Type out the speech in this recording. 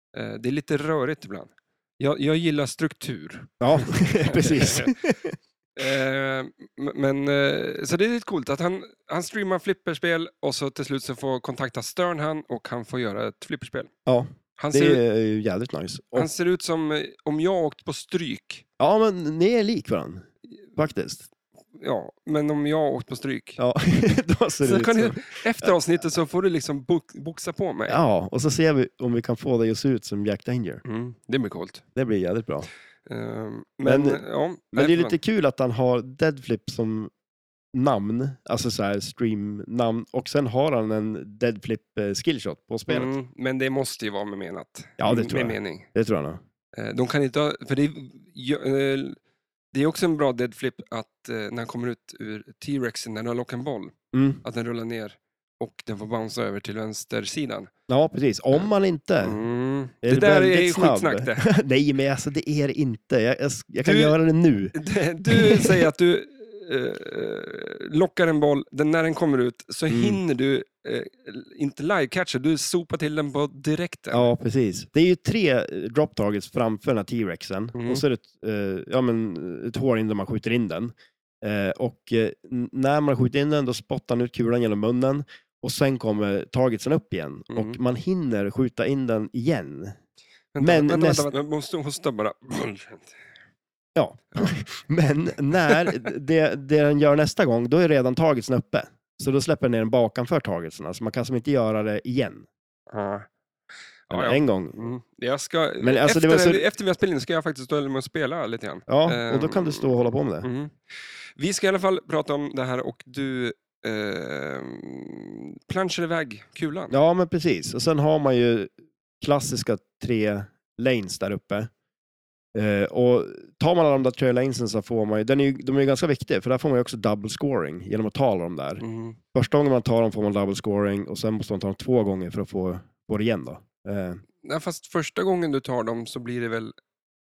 Eh, Det är lite rörigt ibland. Jag, jag gillar struktur. ja precis. Eh, m- men, eh, så det är lite coolt att han, han streamar flipperspel och så till slut så får kontakta Stern han och han får göra ett flipperspel. Ja, Han ser, det är ju jävligt nice. Och, han ser ut som eh, om jag åkt på stryk. ja, men ni är lik varandra. Faktiskt. Ja, men om jag åkt på stryk. Ja, då ser det så ut kan så. du, efter avsnittet så får du liksom bok, boxa på mig. Ja, och så ser vi om vi kan få dig att se ut som Jack Danger. Mm, det blir coolt. Det blir jävligt bra. Eh, men, Men- ja, Men nej, det är fan. lite kul att han har Deadflip som namn, alltså så här stream-namn, och sen har han en Deadflip eh, skillshot på spelet. Mm, men det måste ju vara med menat. Ja, det tror med jag. mening. Det tror jag nog. Eh, De kan inte ha, för det, är- ja, eh, det är också en bra dead flip att eh, när han kommer ut ur T-rexen när den har lockat en boll, Mm. att den rullar ner och den får bounce över till vänstersidan. Ja, precis. Om man inte... Mm. är Det, där väldigt är ju snabb. skitsnack det. Nej, men alltså det är det inte. Jag, jag, jag kan Du- göra det nu. Det- Du säger att du eh, lockar en boll, den, när den kommer ut så Mm. hinner du, eh, inte live-catcha, du sopar till den på direkten. Ja, precis. Det är ju tre eh, drop targets framför den här T-rexen. Mm. Och så är det ett, eh, ja, men, ett hål in där man skjuter in den. Eh, och eh, n- när man skjuter in den då spottar han ut kulan genom munnen. Och sen kommer targetsen upp igen. Mm. Och man hinner skjuta in den igen. vänta, men vänta, näst- Ah. vänta, vänta, måste hosta bara. Ja. Men när det, det den gör nästa gång, då är redan targetsen uppe. Så då släpper den ner den bakanför targetsen. Så man kan som inte göra det igen. Ja. Eller Ja, ja. En gång. Mm. Jag ska, Men alltså, det efter, var så- vi- efter vi har spelat in ska jag faktiskt stå med och spela lite grann. Ja, och då Ehm. kan du stå och hålla på med det. Mm. Vi ska i alla fall prata om det här och du eh, planschar iväg kulan. Ja, men precis. Och sen har man ju klassiska tre lanes där uppe. Eh, och tar man alla de där tre lanesen så får man ju, den är ju, de är ju ganska viktiga, för där får man ju också double scoring genom att ta alla de där. Mm. Första gången man tar dem får man double scoring och sen måste man ta dem två gånger för att få, få det igen då. Eh, Nej, fast första gången du tar dem så blir det väl...